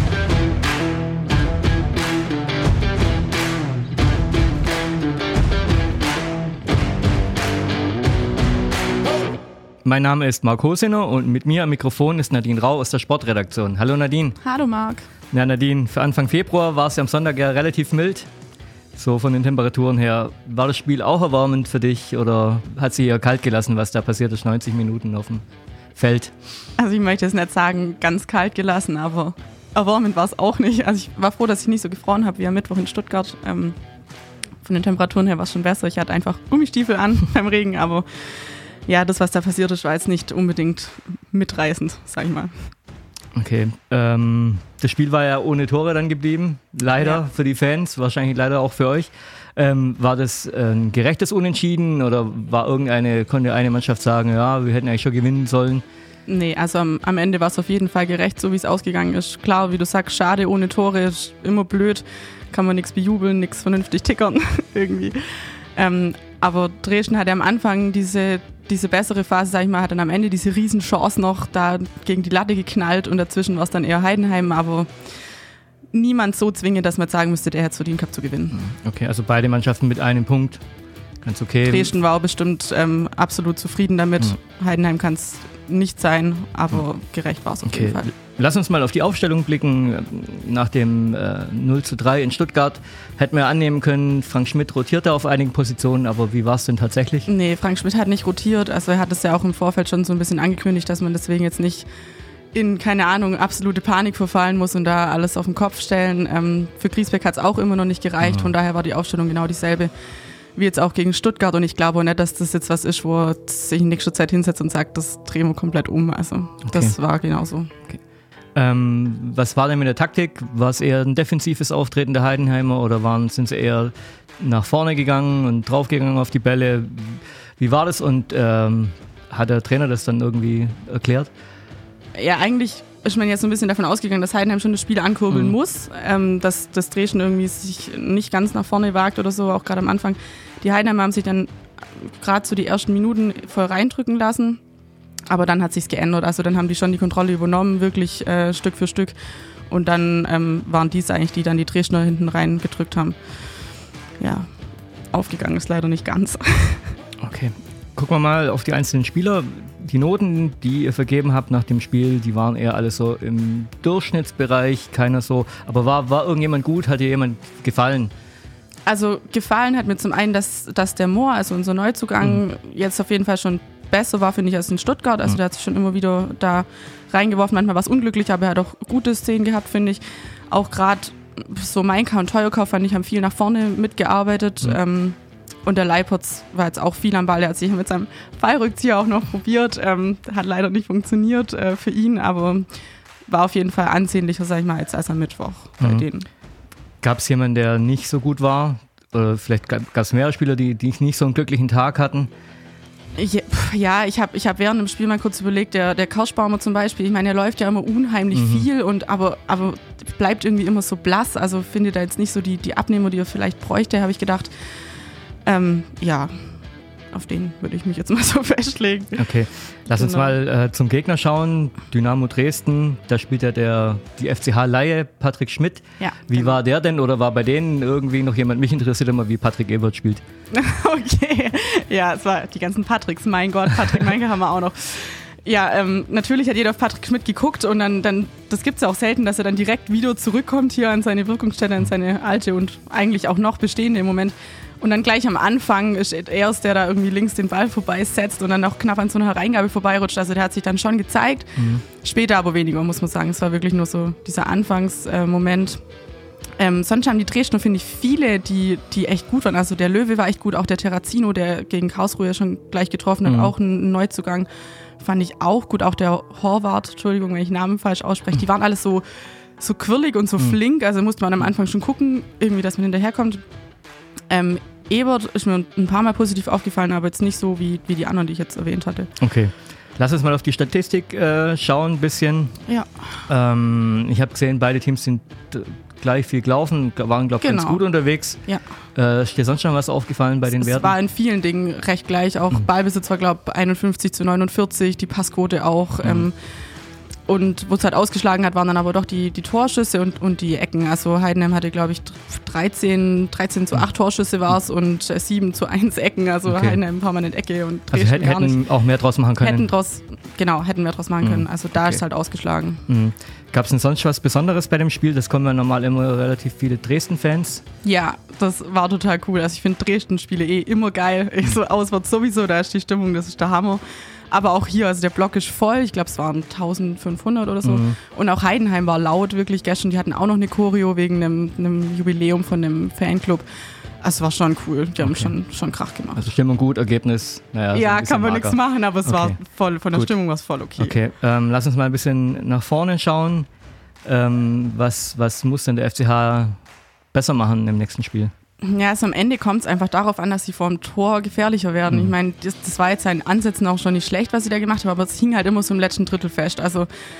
Mein Name ist Marc Hosiner und mit mir am Mikrofon ist Nadine Rau aus der Sportredaktion. Hallo Nadine. Hallo Marc. Ja, Nadine, für Anfang Februar war es ja am Sonntag ja relativ mild. So von den Temperaturen her. War das Spiel auch erwärmend für dich oder hat sie eher kalt gelassen, was da passiert ist, 90 Minuten auf dem Feld? Also ich möchte es nicht sagen, ganz kalt gelassen, aber erwärmend war es auch nicht. Also ich war froh, dass ich nicht so gefroren habe wie am Mittwoch in Stuttgart. Ähm, von den Temperaturen her war es schon besser. Ich hatte einfach Gummistiefel an beim Regen, aber ja, das, was da passiert ist, war jetzt nicht unbedingt mitreißend, sag ich mal. Okay. Ähm, das Spiel war ja ohne Tore dann geblieben. Leider ja. für die Fans, wahrscheinlich leider auch für euch. Ähm, war das ein gerechtes Unentschieden oder war irgendeine, konnte eine Mannschaft sagen, ja, wir hätten eigentlich schon gewinnen sollen? Nee, also am, am Ende war es auf jeden Fall gerecht, so wie es ausgegangen ist. Klar, wie du sagst, schade ohne Tore, ist immer blöd. Kann man nichts bejubeln, nichts vernünftig tickern irgendwie. Ähm, aber Dresden hatte am Anfang diese diese bessere Phase, sag ich mal, hat dann am Ende diese Riesenchance noch da gegen die Latte geknallt und dazwischen war es dann eher Heidenheim, aber niemand so zwingend, dass man sagen müsste, der hätte verdient gehabt zu gewinnen. Okay, also beide Mannschaften mit einem Punkt. Ganz okay. Dresden war auch bestimmt ähm, absolut zufrieden damit. Mhm. Heidenheim kann es nicht sein, aber mhm. gerecht war es auf okay. jeden Fall. Lass uns mal auf die Aufstellung blicken. Nach dem äh, 0 zu 3 in Stuttgart hätten wir annehmen können, Frank Schmidt rotierte auf einigen Positionen, aber wie war es denn tatsächlich? Nee, Frank Schmidt hat nicht rotiert. Also er hat es ja auch im Vorfeld schon so ein bisschen angekündigt, dass man deswegen jetzt nicht in, keine Ahnung, absolute Panik verfallen muss und da alles auf den Kopf stellen. Ähm, für Griesbeck hat es auch immer noch nicht gereicht, mhm. von daher war die Aufstellung genau dieselbe wie jetzt auch gegen Stuttgart und ich glaube auch nicht, dass das jetzt was ist, wo er sich in nächster Zeit hinsetzt und sagt, das drehen wir komplett um. Also okay. das war genauso. Okay. Ähm, was war denn mit der Taktik? War es eher ein defensives Auftreten der Heidenheimer oder waren, sind sie eher nach vorne gegangen und draufgegangen auf die Bälle? Wie war das und ähm, hat der Trainer das dann irgendwie erklärt? Ja, eigentlich ist man jetzt so ein bisschen davon ausgegangen, dass Heidenheim schon das Spiel ankurbeln mhm. muss, ähm, dass das Dreschen irgendwie sich nicht ganz nach vorne wagt oder so, auch gerade am Anfang. Die Heidenheimer haben sich dann gerade so die ersten Minuten voll reindrücken lassen aber dann hat sich's geändert. Also dann haben die schon die Kontrolle übernommen, wirklich äh, Stück für Stück. Und dann ähm, waren dies eigentlich, die dann die Dresdner hinten rein gedrückt haben. Ja, aufgegangen ist leider nicht ganz. Okay. Gucken wir mal auf die einzelnen Spieler. Die Noten, die ihr vergeben habt nach dem Spiel, die waren eher alle so im Durchschnittsbereich, keiner so. Aber war, war irgendjemand gut? Hat dir jemand gefallen? Also gefallen hat mir zum einen, dass, dass der Moor, also unser Neuzugang, mhm. jetzt auf jeden Fall schon besser war, finde ich, als in Stuttgart. Also mhm. der hat sich schon immer wieder da reingeworfen. Manchmal war es unglücklich, aber er hat auch gute Szenen gehabt, finde ich. Auch gerade so Mainka und Teuerkauf, fand ich, haben viel nach vorne mitgearbeitet. Mhm. Ähm, und der Leipertz war jetzt auch viel am Ball. Er hat sich mit seinem Fallrückzieher auch noch probiert. Ähm, hat leider nicht funktioniert äh, für ihn, aber war auf jeden Fall ansehnlicher, sag ich mal, als, als am Mittwoch mhm. bei denen. Gab es jemanden, der nicht so gut war? Oder vielleicht gab es mehrere Spieler, die, die nicht so einen glücklichen Tag hatten? Ich, ja, ich habe ich hab während dem Spiel mal kurz überlegt, der, der Kauschbaumer zum Beispiel, ich meine, er läuft ja immer unheimlich mhm. viel, und aber, aber bleibt irgendwie immer so blass, also findet er jetzt nicht so die, die Abnehmer, die er vielleicht bräuchte, habe ich gedacht. Ähm, ja, auf den würde ich mich jetzt mal so festlegen. Okay, lass genau. uns mal äh, zum Gegner schauen. Dynamo Dresden, da spielt ja der, die FCH-Laie Patrick Schmidt. Ja, wie genau. war der denn oder war bei denen irgendwie noch jemand? Mich interessiert immer, wie Patrick Ebert spielt. okay, ja, es war die ganzen Patricks, mein Gott, Patrick Meinke haben wir auch noch. Ja, ähm, natürlich hat jeder auf Patrick Schmidt geguckt und dann, dann das gibt es ja auch selten, dass er dann direkt wieder zurückkommt hier an seine Wirkungsstätte, an seine alte und eigentlich auch noch bestehende im Moment. Und dann gleich am Anfang ist er es, der da irgendwie links den Ball vorbeisetzt und dann auch knapp an so einer Reingabe vorbeirutscht. Also der hat sich dann schon gezeigt. Mhm. Später aber weniger, muss man sagen. Es war wirklich nur so dieser Anfangsmoment. Ähm, sonst haben die Dresdner, finde ich, viele, die, die echt gut waren. Also der Löwe war echt gut, auch der Terrazino, der gegen Karlsruhe schon gleich getroffen hat, mhm. auch ein Neuzugang, fand ich auch gut. Auch der Horvath, Entschuldigung, wenn ich Namen falsch ausspreche, die waren alles so, so quirlig und so mhm. flink. Also musste man am Anfang schon gucken, irgendwie, dass man hinterherkommt. Ähm, Ebert ist mir ein paar Mal positiv aufgefallen, aber jetzt nicht so wie, wie die anderen, die ich jetzt erwähnt hatte. Okay. Lass uns mal auf die Statistik äh, schauen, ein bisschen. Ja. Ähm, ich habe gesehen, beide Teams sind äh, gleich viel gelaufen, waren, glaube ich, ganz Genau. gut unterwegs. Ja. Äh, ist dir sonst schon was aufgefallen bei den es Werten? war in vielen Dingen recht gleich. Auch Ballbesitz war, glaube ich, 51 zu 49, die Passquote auch. Ähm, und wo es halt ausgeschlagen hat, waren dann aber doch die, die Torschüsse und, und die Ecken. Also Heidenheim hatte, glaube ich, 13, 13 zu 8 Torschüsse war es und äh, 7 zu 1 Ecken. Also Okay. Heidenheim permanent Ecke und also Dresden hätten, gar nicht. hätten auch mehr draus machen können. Hätten draus, genau, hätten wir draus machen können. Also da Okay. ist es halt ausgeschlagen. Mhm. Gab es denn sonst was Besonderes bei dem Spiel? Das kommen ja normal immer relativ viele Dresden-Fans. Ja, das war total cool. Also ich finde Dresden-Spiele eh immer geil. Ich so auswärts sowieso, da ist die Stimmung, das ist der Hammer. Aber auch hier, also der Block ist voll. Ich glaube, es waren 1500 oder so. Mhm. Und auch Heidenheim war laut, wirklich gestern. Die hatten auch noch eine Choreo wegen einem, einem Jubiläum von dem Fanclub. Also es war schon cool. Die haben Okay. schon, schon Krach gemacht. Also Stimmung gut, Ergebnis, naja, so ja, bisschen kann man nichts machen, aber es war Okay. voll, von der Gut. Stimmung war es voll okay. Okay, ähm, lass uns mal ein bisschen nach vorne schauen. Ähm, was, was muss denn der FCH besser machen im nächsten Spiel? Ja, also am Ende kommt es einfach darauf an, dass sie vor dem Tor gefährlicher werden. Mhm. Ich meine, das, das war jetzt in Ansätzen auch schon nicht schlecht, was sie da gemacht haben, aber es hing halt immer so im letzten Drittel fest. Also